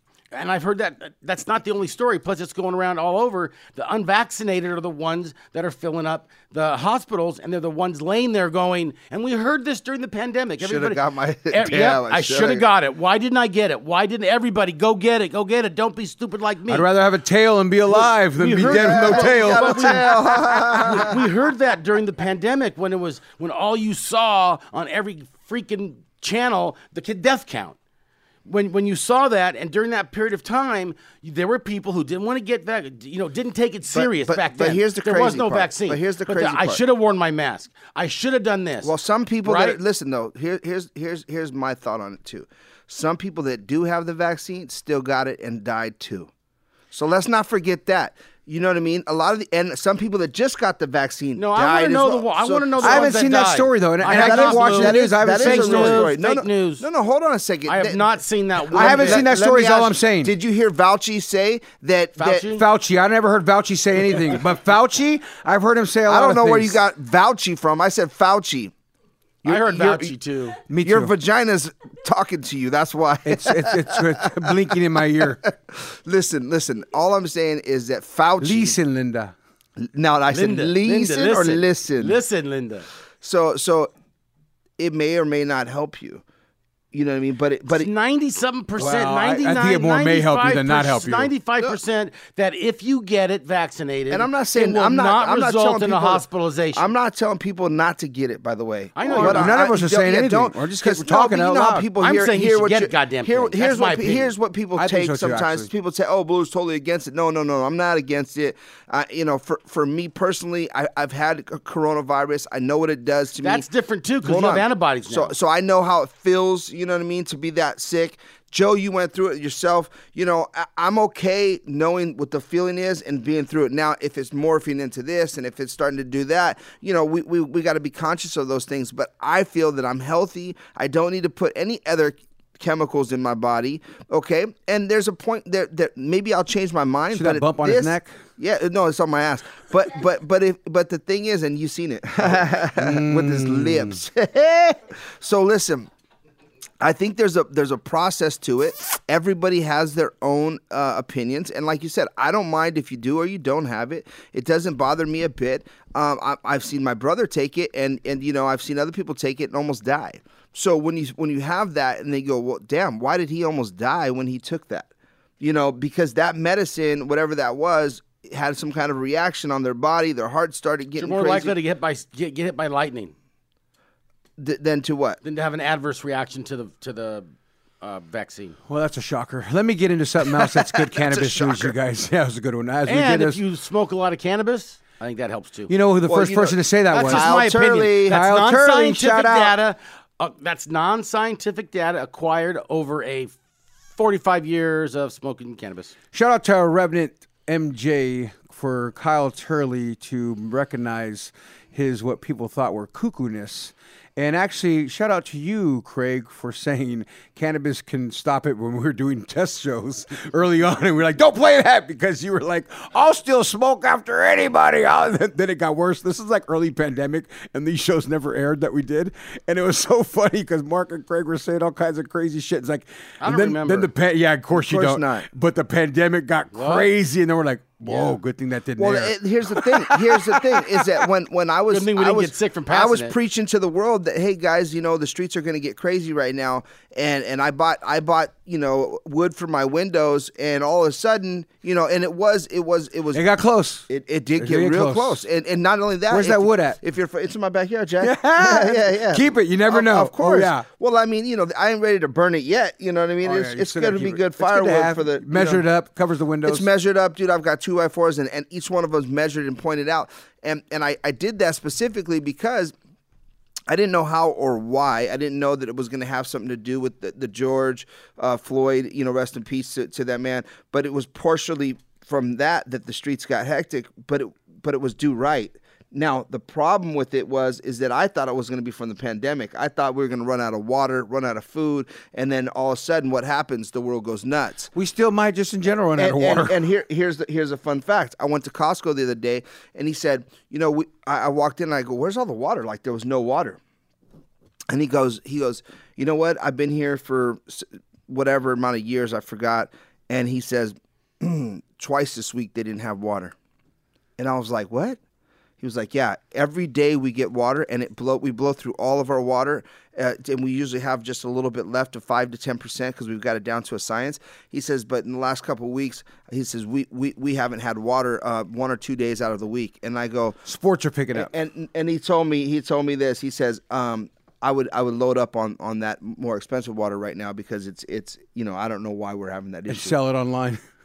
And I've heard that that's not the only story. Plus, it's going around all over. The unvaccinated are the ones that are filling up the hospitals, and they're the ones laying there going. And we heard this during the pandemic. Shoulda Everybody- got my- Eh, Yeah, yep, I I should shoulda have got it. Why didn't I get it? Why didn't everybody go get it? Go get it. Don't be stupid like me. I'd rather have a tail and be alive than We be heard dead with no that. tail. But we- we, we heard that during the pandemic when it was when all you saw on every freaking channel the kid death count. When when you saw that and during that period of time, you- there were people who didn't want to get back, you know, didn't take it serious but- back but then. here's the there was crazy no part. vaccine. But here's the the- crazy I part. should have worn my mask. I should have done this. Well, some people right? that listen though. Here, here's here's here's my thought on it too. Some people that do have the vaccine still got it and died too. So let's not forget that. You know what I mean? A lot of the and some people that just got the vaccine. No, died I want to as know well. the. I So- want to know. The I haven't ones seen that died. story, though, and- and have I keep not- watching that news. I haven't that seen is the a real news. story. Fake no, no, news. No, no, hold on a second. I have That- not seen that one I haven't bit. seen that let story me is all ask I'm you, saying. Did you hear Fauci say that? that- Fauci? Fauci. I never heard Fauci say anything, but Fauci, I've heard him say a lot I don't of know where you things. got Fauci from. I said Fauci. I heard You're- Fauci too. Me Your too. vagina's talking to you. That's why. it's, it's, it's, it's blinking in my ear. listen, listen. All I'm saying is that Fauci. Listen, Linda. Now I said Linda, listen Linda, or listen. Listen, Linda. So so it may or may not help you. You know what I mean? But it, but it, Ninety-seven percent, Well, I- I think ninety-nine. it more may help you than not help you. Ninety-five percent that if you get it vaccinated, and I'm not saying it will I'm not, I'm not result telling in people, a hospitalization. I'm not telling people not to get it. By the way, I know you're But not. None of us don't- are saying yeah, anything. don't- We're just kidding. 'cause We're talking no, but out you know how loud. People I'm hear, saying you hear should what get you- a goddamn Here, thing. That's here's my what pe- opinion. here's what people I think take so too, sometimes. actually. People say, "Oh, Blue's totally against it." No, no, no, I'm not against it. I, you know, for for me personally, I, I've had a coronavirus. I know what it does to me. That's different too because Hold you have on. antibodies now. So, so I know how it feels. You know what I mean to be that sick. Joe, you went through it yourself. You know, I, I'm okay knowing what the feeling is and being through it. Now, if it's morphing into this and if it's starting to do that, you know, we, we, we got to be conscious of those things. But I feel that I'm healthy. I don't need to put any other chemicals in my body. Okay. And there's a point there that maybe I'll change my mind. See but that if bump on his this- neck? Yeah, no, it's on my ass. But but but if but the thing is, and you've seen it with his lips. Mm. so listen, I think there's a there's a process to it. Everybody has their own uh, opinions, and like you said, I don't mind if you do or you don't have it. It doesn't bother me a bit. Um, I, I've seen my brother take it, and and you know I've seen other people take it and almost die. So when you when you have that, and they go, well, damn, why did he almost die when he took that? You know, because that medicine, whatever that was, had some kind of reaction on their body. Their heart started You're getting more crazy. likely to get hit by get, get hit by lightning th- than to what? than to have an adverse reaction to the to the uh, vaccine. Well, that's a shocker. Let me get into something else that's good cannabis news, you guys. Yeah, that was a good one. As we did And if this, you smoke a lot of cannabis, I think that helps too. you know who the Well, first you know, person to say that That's was? just Kyle my Turley. opinion. That's Kyle Turley, non-scientific shout out. data. Uh, that's non-scientific data acquired over a 45 years of smoking cannabis. Shout out to our Revenant MJ for Kyle Turley to recognize his what people thought were cuckoo-ness. And actually, shout out to you, Craig, for saying cannabis can stop it when we were doing test shows early on. And we are like, don't play that because you were like, I'll still smoke after anybody. I'll- Then it got worse. This is like early pandemic, and these shows never aired that we did. And it was so funny because Mark and Craig were saying all kinds of crazy shit. It's like, I don't and then, remember. then the pan- yeah, of course, course you don't. not. But the pandemic got crazy, and then we're like, whoa, Yeah. good thing that didn't Well, air. it, here's the thing. Here's the thing is that when when I was Good thing we I didn't was get sick from I was passing it. preaching to the world that hey guys, you know the streets are going to get crazy right now, and and I bought I bought you know wood for my windows, and all of a sudden you know, and it was it was it was it got close. It, it did get It did get real close. close. and and not only that. Where's if- that wood at? If you're, fr- it's in my backyard, Jack. Yeah. yeah, yeah. Keep it. You never Of- know. Of Oh, course. yeah. Well, I mean, you know, I ain't ready to burn it yet. You know what I mean? Oh, it's yeah, you it's still going gotta to be keep it- good it's to firewood have for the you know. measured up covers the windows. It's measured up, dude. I've got two by fours, and, and each one of them's measured and pointed out. And and I, I did that specifically because I didn't know how or why. I didn't know that it was going to have something to do with the, the George uh, Floyd, you know, rest in peace to, to that man. But it was partially from that that the streets got hectic. But it but it was due right. Now the problem with it was is that I thought it was going to be from the pandemic. I thought we were going to run out of water, run out of food, and then all of a sudden, what happens? The world goes nuts we still might just in general run out of and, water. and- and here, here's the, here's a fun fact. I went to Costco the other day, and he said, you know, we, I, I walked in, and I go, where's all the water? Like there was no water. And he goes, he goes, you know what? I've been here for s- whatever amount of years, I forgot. And he says, twice this week they didn't have water, and I was like, what? He was like, yeah, every day we get water, and it blow we blow through all of our water, uh, and we usually have just a little bit left of five to ten percent because we've got it down to a science. He says, but in the last couple of weeks, he says we we, we haven't had water uh, one or two days out of the week, and I go, Sports are picking up. and and he told me he told me this. He says, um, I would I would load up on on that more expensive water right now because it's it's you know I don't know why we're having that issue. Sell it online.